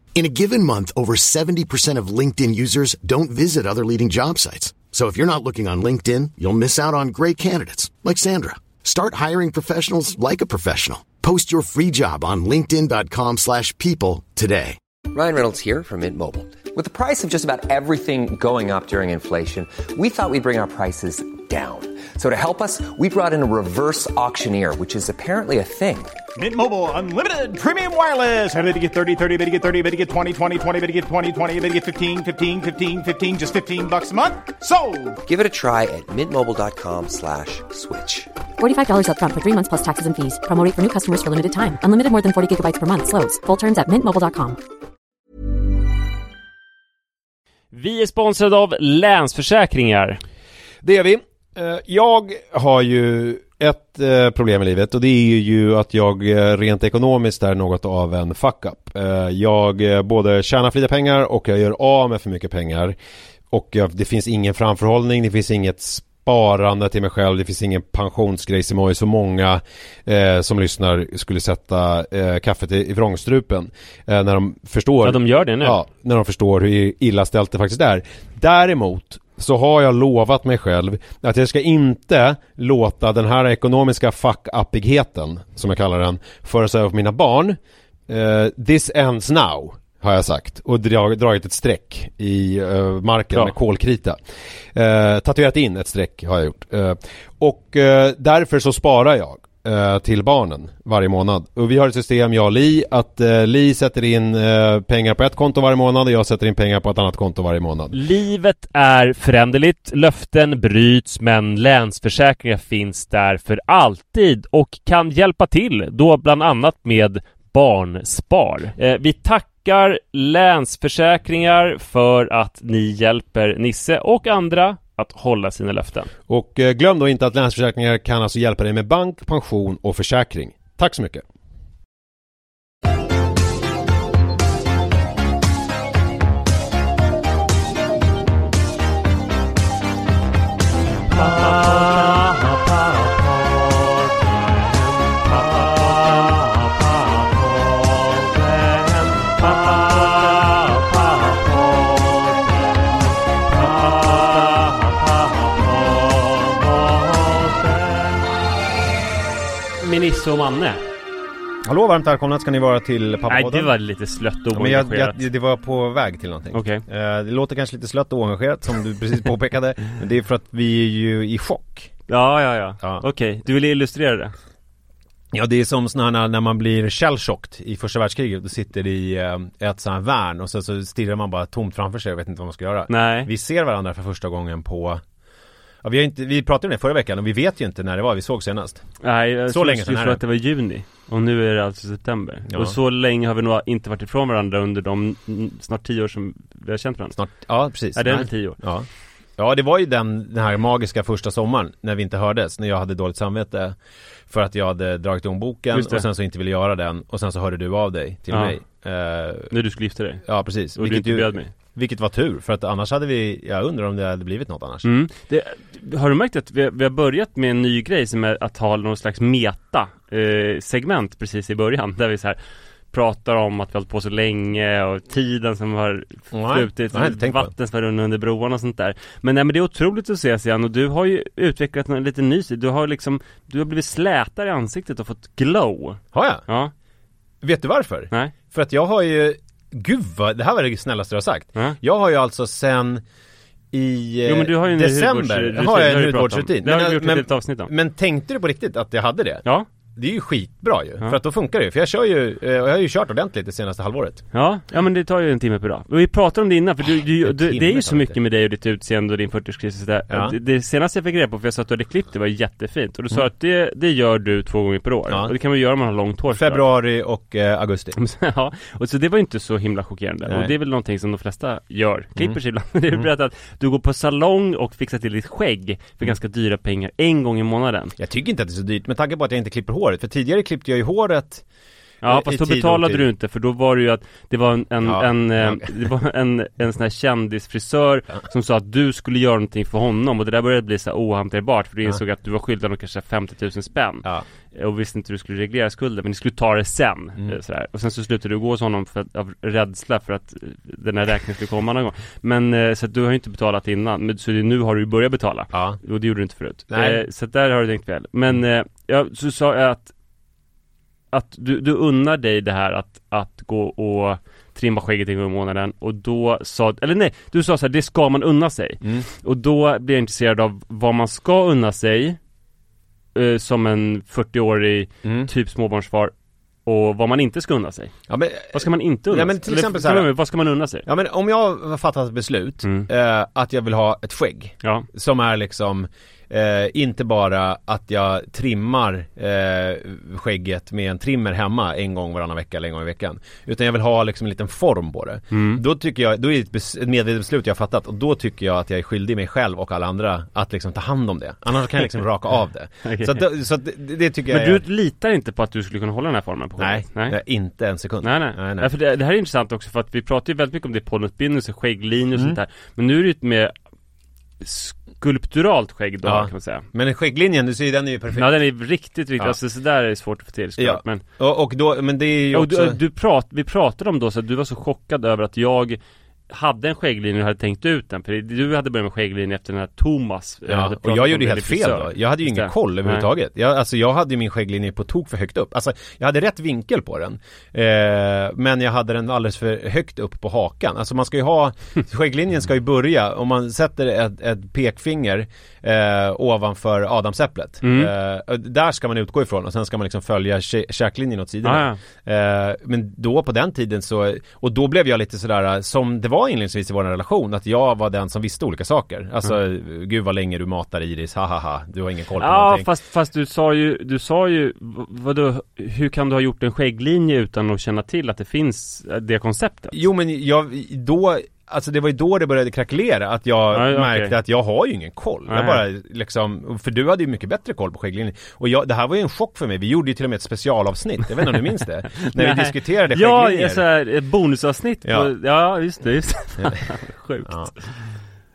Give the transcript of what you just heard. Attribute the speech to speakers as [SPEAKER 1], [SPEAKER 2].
[SPEAKER 1] In a given month, over 70% of LinkedIn users don't visit other leading job sites. So if you're not looking on LinkedIn, you'll miss out on great candidates like Sandra. Start hiring professionals like a professional. Post your free job on linkedin.com/people today.
[SPEAKER 2] Ryan Reynolds here from Mint Mobile. With the price of just about everything going up during inflation, we thought we'd bring our prices down. So to help us, we brought in a reverse auctioneer, which is apparently a thing.
[SPEAKER 3] Mint Mobile unlimited premium wireless. Ready to get 30, 30, bit to get 30, bit to get 20, 20, 20, bit to get 20, 20, bit to get 15, 15, 15, 15 just 15 bucks a month. So,
[SPEAKER 2] Give it a try at mintmobile.com slash switch.
[SPEAKER 4] $45 upfront for three months plus taxes and fees. Promo rate for new customers for limited time. Unlimited more than 40 gigabytes per month. Slows. Full terms at mintmobile.com.
[SPEAKER 5] Vi är sponsrade av Länsförsäkringar.
[SPEAKER 6] Det är vi. Eh, jag har ju ett eh, problem i livet och det är ju att jag eh, rent ekonomiskt är något av en fuck-up. Jag både tjänar för lite pengar och jag gör av med för mycket pengar. Och det finns ingen framförhållning, det finns inget sparande till mig själv, det finns ingen pensionsgrej som har så många eh, som lyssnar skulle sätta eh, kaffet i, i vrångstrupen. Eh, när de förstår
[SPEAKER 5] Ja, de gör det nu.
[SPEAKER 6] Ja, när de förstår hur illa ställt det faktiskt är. Däremot så har jag lovat mig själv att jag ska inte låta den här ekonomiska fuck-uppigheten, som jag kallar den, föras över på mina barn. Eh, this ends now, har jag sagt. Och drag, dragit ett streck i eh, marken
[SPEAKER 5] Bra.
[SPEAKER 6] med kolkrita. Eh, tatuerat in ett streck har jag gjort. Eh, och därför så sparar jag till barnen varje månad. Och vi har ett system, jag och Li, att eh, Li sätter in pengar på ett konto varje månad och jag sätter in pengar på ett annat konto varje månad.
[SPEAKER 5] Livet är föränderligt, löften bryts, men Länsförsäkringar finns där för alltid och kan hjälpa till, då bland annat med Barnspar. Vi tackar Länsförsäkringar för att ni hjälper Nisse och andra att hålla sina löften.
[SPEAKER 6] Och eh, glöm då inte att Länsförsäkringar kan alltså hjälpa dig med bank, pension och försäkring. Tack så mycket!
[SPEAKER 5] Nisse och Manne.
[SPEAKER 6] Hallå, varmt välkomna ska ni vara till
[SPEAKER 5] Nej,
[SPEAKER 6] Pappapodden.
[SPEAKER 5] det var lite slött och
[SPEAKER 6] Ja, men jag,
[SPEAKER 5] oengagerat.
[SPEAKER 6] jag, det var på väg till någonting.
[SPEAKER 5] Okej.
[SPEAKER 6] Eh, det låter kanske lite slött och oengagerat som du precis påpekade. men det är för att vi är ju i chock.
[SPEAKER 5] Ja, ja, ja.
[SPEAKER 6] Ja.
[SPEAKER 5] Okej, du vill illustrera det?
[SPEAKER 6] Ja, det är som såna här när man blir shellshocked i första världskriget och sitter i eh, ett sånt här värn och så, så stirrar man bara tomt framför sig och vet inte vad man ska göra.
[SPEAKER 5] Nej.
[SPEAKER 6] Vi ser varandra för första gången på Ja, vi, har inte, vi pratade om det förra veckan och vi vet ju inte när det var vi såg senast.
[SPEAKER 5] Nej, jag
[SPEAKER 6] Så länge är
[SPEAKER 5] tror att det var juni. Och nu är det alltså september.
[SPEAKER 6] Ja.
[SPEAKER 5] Och så länge har vi nog inte varit ifrån varandra under de snart tio år som vi har känt varandra.
[SPEAKER 6] Snart, ja precis.
[SPEAKER 5] Ja, det är väl tio år.
[SPEAKER 6] Ja. Ja, det var ju den, den här magiska första sommaren när vi inte hördes, när jag hade dåligt samvete för att jag hade dragit om boken och sen så inte ville göra den och sen så hörde du av dig till
[SPEAKER 5] Ja.
[SPEAKER 6] mig. Eh,
[SPEAKER 5] När du skulle gifta dig.
[SPEAKER 6] ja, precis.
[SPEAKER 5] Och du inte bjöd mig.
[SPEAKER 6] Vilket var tur, för att annars hade vi, jag undrar om det hade blivit något annars.
[SPEAKER 5] Mm. Det, har du märkt att vi, vi har börjat med en ny grej som är att ha någon slags meta eh, segment precis i början där vi så här pratar om att vi har hållit på så länge och tiden som har flutit, vatten som har runnit under broarna och sånt där. Men nej men det är otroligt att ses igen och du har ju utvecklat en liten ny sida. Du har liksom, du har blivit slätare i ansiktet och fått glow.
[SPEAKER 6] Har jag?
[SPEAKER 5] Ja,
[SPEAKER 6] Vet du varför?
[SPEAKER 5] nej?
[SPEAKER 6] För att jag har ju, gud vad, det här var det snällaste du har sagt.
[SPEAKER 5] Ja.
[SPEAKER 6] Jag har ju alltså sen i eh,
[SPEAKER 5] Jo men du har ju en
[SPEAKER 6] december
[SPEAKER 5] hudvårdsrutin,
[SPEAKER 6] har jag en hudvårdsrutin.
[SPEAKER 5] Det har vi
[SPEAKER 6] Men,
[SPEAKER 5] gjort ett
[SPEAKER 6] men,
[SPEAKER 5] litet avsnitt om.
[SPEAKER 6] men tänkte du på riktigt att jag hade det?
[SPEAKER 5] Ja,
[SPEAKER 6] Det är ju skitbra ju,
[SPEAKER 5] Ja.
[SPEAKER 6] för att då funkar det ju. För jag kör ju, eh, jag har ju kört ordentligt det senaste halvåret.
[SPEAKER 5] Ja, ja men det tar ju en timme per dag. Och vi pratade om det innan, för du, du,
[SPEAKER 6] En
[SPEAKER 5] du, det är ju så
[SPEAKER 6] det
[SPEAKER 5] mycket med dig och ditt utseende och din 40-årskris och sådär.
[SPEAKER 6] Ja.
[SPEAKER 5] Det, det senaste jag fick reda på, för jag sa att du hade klippt det, var jättefint. Och du sa att det, det gör du två gånger per år.
[SPEAKER 6] Mm. Ja.
[SPEAKER 5] Och det kan man göra om man har långt hår.
[SPEAKER 6] Februari och eh, augusti.
[SPEAKER 5] Ja, och så det var inte så himla chockerande.
[SPEAKER 6] Nej.
[SPEAKER 5] Och det är väl någonting som de flesta gör. Klipper
[SPEAKER 6] Mm.
[SPEAKER 5] sig ibland. Du har berättat att du går på salong och fixar till ditt skägg
[SPEAKER 6] Mm.
[SPEAKER 5] för ganska dyra pengar en gång i månaden.
[SPEAKER 6] Jag tycker inte att det är så dyrt med tanke på att jag inte klipper håret. För tidigare klippte jag ju håret
[SPEAKER 5] Ja
[SPEAKER 6] i
[SPEAKER 5] fast då betalade du inte för då var det ju att det var en, en,
[SPEAKER 6] Ja,
[SPEAKER 5] en, eh,
[SPEAKER 6] ja.
[SPEAKER 5] det var en, en sån här kändisfrisör som sa att du skulle göra någonting för honom och det där började bli så ohanterbart för du insåg att du var skyldig honom kanske 50 000 spänn
[SPEAKER 6] Ja.
[SPEAKER 5] och visste inte hur du skulle reglera skulden men ni skulle ta det sen
[SPEAKER 6] Mm.
[SPEAKER 5] eh, sådär. och sen så slutade du gå hos honom för att, av rädsla för att eh, den här räkningen skulle komma någon gång men eh, så att du har ju inte betalat innan men så nu har du ju börjat betala
[SPEAKER 6] Ja.
[SPEAKER 5] och det gjorde du inte förut. Eh, så där har du tänkt fel. Men eh, ja, så sa jag att Att du, du unnar dig det här att, att gå och trimma skägget en gång i månaden och då sa, eller nej, du sa så här, det ska man unna sig.
[SPEAKER 6] Mm.
[SPEAKER 5] Och då blir jag intresserad av vad man ska unna sig eh, som en 40-årig
[SPEAKER 6] Mm.
[SPEAKER 5] typ småbarnsfar och vad man inte ska unna sig.
[SPEAKER 6] Ja men,
[SPEAKER 5] Vad ska man inte unna
[SPEAKER 6] Ja, men
[SPEAKER 5] sig?
[SPEAKER 6] till
[SPEAKER 5] Eller,
[SPEAKER 6] exempel så här-
[SPEAKER 5] med, vad ska man unna sig?
[SPEAKER 6] ja men om jag har fattat ett beslut
[SPEAKER 5] Mm.
[SPEAKER 6] eh, att jag vill ha ett skägg
[SPEAKER 5] Ja,
[SPEAKER 6] Som är liksom eh, inte bara att jag trimmar eh, skägget med en trimmer hemma en gång varannan vecka eller en gång i veckan. Utan jag vill ha liksom en liten form på det.
[SPEAKER 5] Mm.
[SPEAKER 6] Då tycker jag, då är det ett, medvetet beslut jag har fattat och då tycker jag att jag är skyldig mig själv och alla andra att liksom ta hand om det. Annars kan jag liksom raka av det.
[SPEAKER 5] Okej.
[SPEAKER 6] Så, att, så att det, det tycker jag
[SPEAKER 5] men
[SPEAKER 6] är,
[SPEAKER 5] du litar inte på att du skulle kunna hålla den här formen på
[SPEAKER 6] Nej,
[SPEAKER 5] skägget?
[SPEAKER 6] nej, inte en sekund.
[SPEAKER 5] Nej nej.
[SPEAKER 6] nej,
[SPEAKER 5] nej. för det, det här är intressant också för att vi pratar ju väldigt mycket om det i podden, skägglinjer och sånt där. Men nu är det ju ett mer skulpturalt skägg då
[SPEAKER 6] Ja.
[SPEAKER 5] kan man säga.
[SPEAKER 6] Men skägglinjen, du ser den är ju perfekt.
[SPEAKER 5] Ja den är riktigt, riktigt,
[SPEAKER 6] Ja.
[SPEAKER 5] alltså sådär är det svårt att få till såklart.
[SPEAKER 6] Ja.
[SPEAKER 5] Men,
[SPEAKER 6] Och, och då, men det är ju också...
[SPEAKER 5] du, du prat, vi pratade om då så att du var så chockad över att jag hade en skägglinje och hade tänkt ut den. För du hade börjat med skägglinje efter den här Thomas eh,
[SPEAKER 6] Ja, och jag gjorde ju helt fel då. Jag hade ju ingen koll överhuvudtaget. Jag, alltså jag hade ju min skägglinje på tok för högt upp. Alltså jag hade rätt vinkel på den. Eh, men jag hade den alldeles för högt upp på hakan. Alltså man ska ju ha, skägglinjen ska ju börja, om man sätter ett, ett pekfinger eh, ovanför adamsäpplet.
[SPEAKER 5] Mm.
[SPEAKER 6] Eh, där ska man utgå ifrån och sen ska man liksom följa kä- käklinjen åt sidorna.
[SPEAKER 5] Ah,
[SPEAKER 6] Eh, men då på den tiden så, och då blev jag lite sådär som det var inledningsvis i vår relation, att jag var den som visste olika saker. Alltså, gud vad länge du matar Iris, ha ha ha, du har ingen koll på
[SPEAKER 5] Ja
[SPEAKER 6] någonting.
[SPEAKER 5] fast, fast du sa ju, du sa ju, vadå, hur kan du ha gjort en skägglinje utan att känna till att det finns eh, det konceptet?
[SPEAKER 6] Jo men jag, då, alltså det var ju då det började krackelera, att jag
[SPEAKER 5] Ja, ja,
[SPEAKER 6] märkte
[SPEAKER 5] okej.
[SPEAKER 6] att jag har ju ingen koll. Jag
[SPEAKER 5] Nej.
[SPEAKER 6] bara liksom, för du hade ju mycket bättre koll på skägglinjen. Och jag, det här var ju en chock för mig, vi gjorde ju till och med ett specialavsnitt, jag vet inte om du minns det? När vi diskuterade
[SPEAKER 5] Ja,
[SPEAKER 6] skägglinjer.
[SPEAKER 5] så här, ett bonusavsnitt
[SPEAKER 6] Ja.
[SPEAKER 5] på, ja just det, just det. Sjukt.
[SPEAKER 6] Ja.